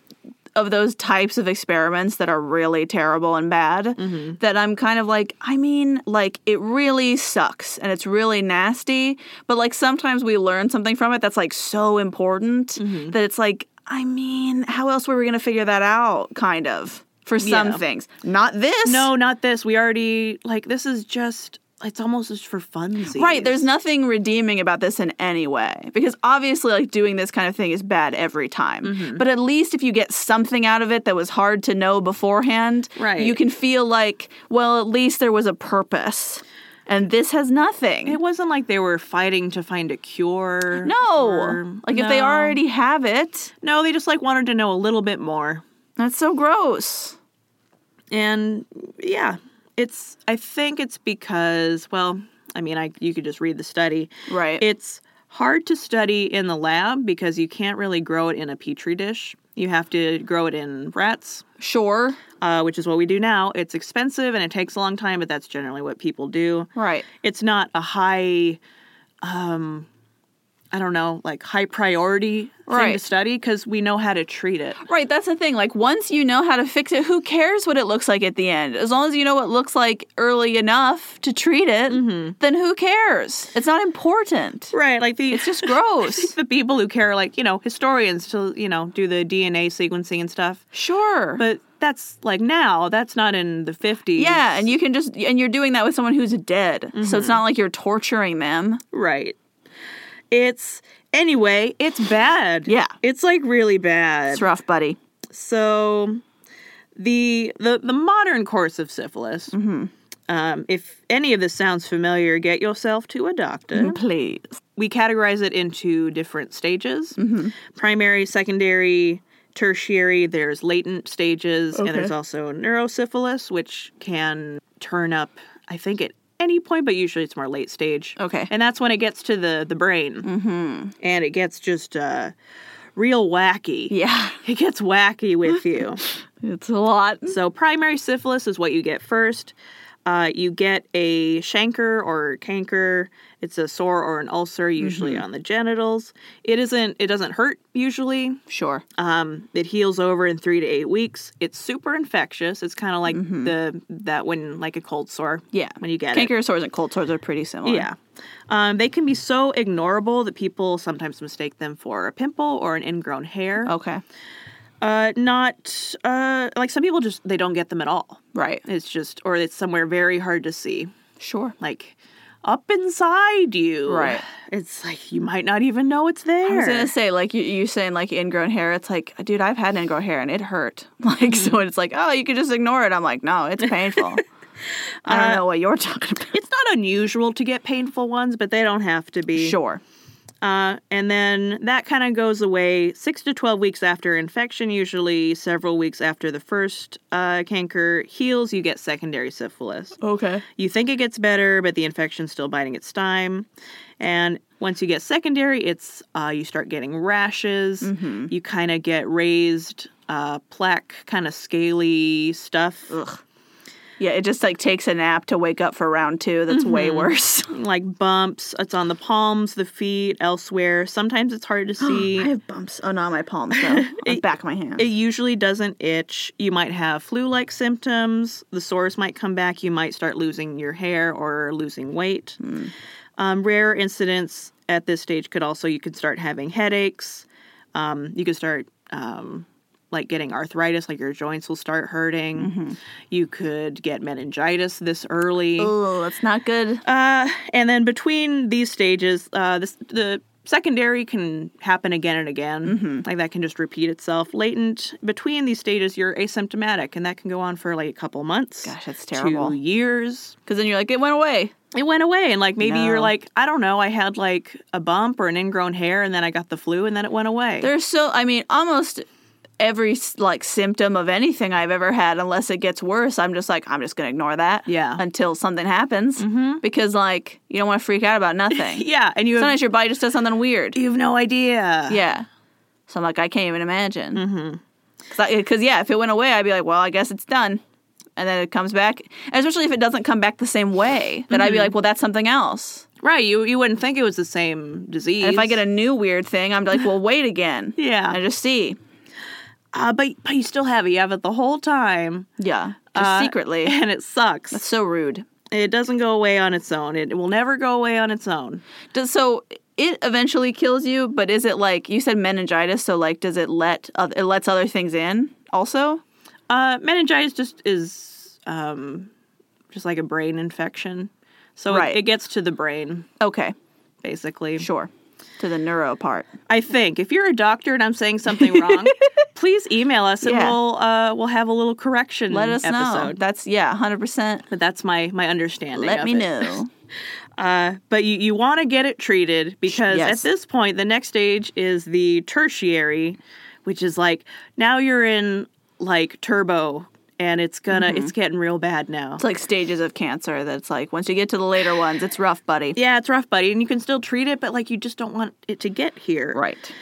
of those types of experiments that are really terrible and bad Mm-hmm. that I'm kind of like, I mean, like it really sucks and it's really nasty, but like sometimes we learn something from it that's like so important Mm-hmm. that it's like, I mean, how else were we going to figure that out? Kind of. For some Yeah. things, not this. No, not this. We already like this is just it's almost just for funsies. Right, there's nothing redeeming about this in any way because obviously like doing this kind of thing is bad every time. Mm-hmm. But at least if you get something out of it that was hard to know beforehand, Right. you can feel like, well, at least there was a purpose. And this has nothing. It wasn't like they were fighting to find a cure. no. or- like if they No. already have it, No, they just like wanted to know a little bit more. that's so gross. And yeah, it's I think it's because well, I mean, I you could just read the study. Right. It's hard to study in the lab because you can't really grow it in a petri dish. You have to grow it in rats, sure. uh, which is what we do now. It's expensive and it takes a long time, but that's generally what people do. Right. It's not a high, um, I don't know, like high priority thing to Right. study because we know how to treat it. Right, that's the thing. Like once you know how to fix it, who cares what it looks like at the end? As long as you know what it looks like early enough to treat it, Mm-hmm. then who cares? It's not important. Right, like the It's just gross. the people who care, like you know, historians to you know do the DNA sequencing and stuff. sure. But that's like now. That's not in the fifties. yeah, and you can just and you're doing that with someone who's dead. So Mm-hmm. it's not like you're torturing them. Right. It's anyway, it's bad. Yeah. It's like really bad. It's rough, buddy. So the the the modern course of syphilis. Mm-hmm. Um, if any of this sounds familiar, get yourself to a doctor. Please. We categorize it into different stages: Mm-hmm. primary, secondary, tertiary. There's latent stages, and there's also neurosyphilis, which can turn up, I think, at any point, but usually it's more late stage. Okay. And that's when it gets to the the brain, mm-hmm. and it gets just uh, real wacky. Yeah. It gets wacky with you. It's a lot. so primary syphilis is what you get first. Uh, you get a chancre or canker. It's a sore or an ulcer, usually Mm-hmm. on the genitals. It isn't. It doesn't hurt usually. Sure. Um, it heals over in three to eight weeks. It's super infectious. It's kind of like the that when like a cold sore. Mm-hmm. Yeah. When you get it. Canker sores and cold sores are pretty similar. Yeah. Um, they can be so ignorable that people sometimes mistake them for a pimple or an ingrown hair. Okay. Uh, not uh, like some people just they don't get them at all. Right. It's just or it's somewhere very hard to see, Sure. like up inside you. Right. It's like you might not even know it's I was there. gonna say, like you, you saying, like ingrown hair. It's like, dude, I've had ingrown hair and it hurt. Like so, Mm-hmm. it's like, oh, you can just ignore it. I'm like, no, it's painful. I Uh, don't know what you're talking about. It's not unusual to get painful ones, but they don't have to be. Sure. Uh, and then that kind of goes away six to 12 weeks after infection, usually several weeks after the first uh, canker heals, you get secondary syphilis. Okay. You think it gets better, but the infection's still biting its time. And once you get secondary, it's uh, you start getting rashes. You kind of get raised uh, plaque, kind of scaly stuff, Yeah, it just like takes a nap to wake up for round two. That's way Mm-hmm. worse. like bumps. It's on the palms, the feet, elsewhere. Sometimes it's hard to see. I have bumps. Oh, not on my palms though. On the back of my hand. It usually doesn't itch. You might have flu like symptoms. The sores might come back. You might start losing your hair or losing weight. Um, rare incidents at this stage could also, you could start having headaches. Um, you could start um, like getting arthritis, like your joints will start hurting. You could get meningitis this early. oh, that's not good. Uh, and then between these stages, uh, this, the secondary can happen again and again. Mm-hmm. Like that can just repeat itself. Latent, between these stages, you're asymptomatic, and that can go on for like a couple months. Gosh, that's terrible. Two years. Because then you're like, it went away. It went away, and like maybe you're No. like, I don't know, I had like a bump or an ingrown hair, and then I got the flu, and then it went away. There's so, I mean, almost every like symptom of anything I've ever had, unless it gets worse, I'm just like, I'm just gonna ignore that. Yeah. Until something happens, mm-hmm. because like you don't want to freak out about nothing. yeah, and you have, Sometimes your body just does something weird. you have no idea. Yeah. So I'm like, I can't even imagine. Mm-hmm. Because yeah, if it went away, I'd be like, well, I guess it's done. And then it comes back, and especially if it doesn't come back the same way, then Mm-hmm. I'd be like, well, that's something else. Right. You you wouldn't think it was the same disease. And if I get a new weird thing, I'm like, well, wait again. Yeah. And just see. uh, but but you still have it. You have it the whole time, Yeah. Just Uh, secretly. and it sucks. That's so rude. It doesn't go away on its own. It will never go away on its own. Does, so it eventually kills you, but is it like you said meningitis? So like, does it let oth- it lets other things in also? Uh, meningitis just is um, just like a brain infection, so it- Right. it, gets to the brain Okay, basically. sure. to the neuro part. I think if you're a doctor and I'm saying something wrong, please email us and Yeah. we'll uh, we'll have a little correction Let us know. episode. That's yeah, hundred percent. But that's my my understanding. Let of me it. know. Uh, but you, you want to get it treated because Yes. at this point, the next stage is the tertiary, which is like now you're in like turbo and it's gonna Mm-hmm. it's getting real bad now. It's like stages of cancer. That's like once you get to the later ones, it's rough, buddy. Yeah, it's rough, buddy, and you can still treat it, but like you just don't want it to get here. Right.